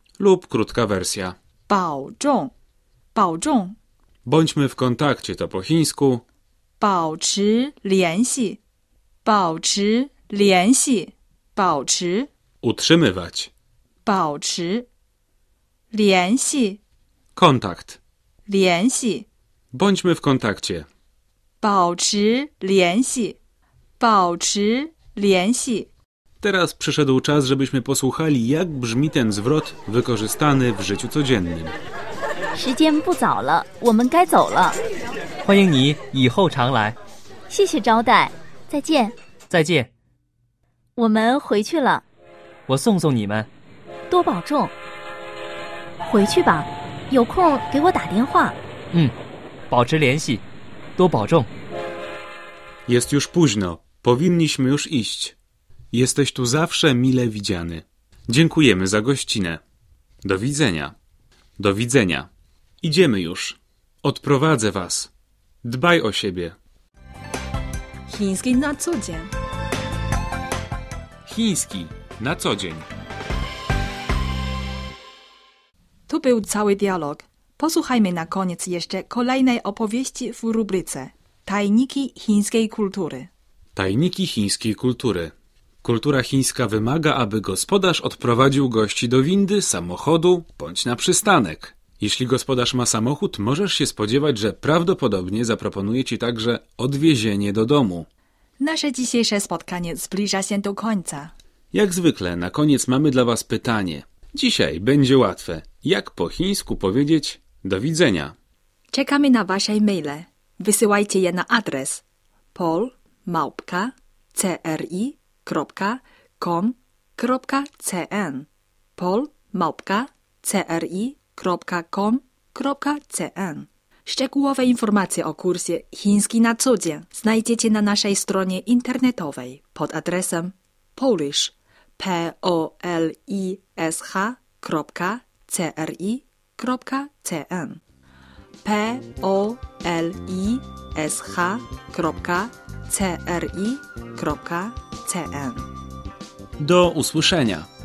lub krótka wersja. 保重，保重， Bądźmy w kontakcie to po chińsku 保持联系，保持联系，保持， utrzymywać. 保持，联系， Kontakt. 联系， Bądźmy w kontakcie. 保持联系，保持联系， Teraz przyszedł czas, żebyśmy posłuchali, jak brzmi ten zwrot wykorzystany w życiu codziennym. 时间不早了，我们该走了。欢迎你以后常来，谢谢招待，再见。再见。我们回去了，我送送你们，多保重。回去吧，有空给我打电话。嗯，保持联系，多保重。 Jest już późno. Powinniśmy już iść. Jesteś tu zawsze mile widziany. Dziękujemy za gościnę. Do widzenia. Do widzenia. Idziemy już. Odprowadzę was. Dbaj o siebie. chiński na co dzień. Chiński na co dzień. To był cały dialog. Posłuchajmy na koniec jeszcze kolejnej opowieści w rubryce Tajniki chińskiej kultury. Tajniki chińskiej kultury. Kultura chińska wymaga, aby gospodarz odprowadził gości do windy, samochodu bądź na przystanek. Jeśli gospodarz ma samochód, możesz się spodziewać, że prawdopodobnie zaproponuje ci także odwiezienie do domu. Nasze dzisiejsze spotkanie zbliża się do końca. Jak zwykle, na koniec mamy dla Was pytanie. Dzisiaj będzie łatwe. Jak po chińsku powiedzieć do widzenia? Czekamy na Wasze maile. Wysyłajcie je na adres polmałpka.cri.com.cn polmałpka.cri.com.cn Szczegółowe informacje o kursie Chiński na co dzień znajdziecie na naszej stronie internetowej pod adresem polish polish.cri.cn p o l i s h c r i c n Do usłyszenia.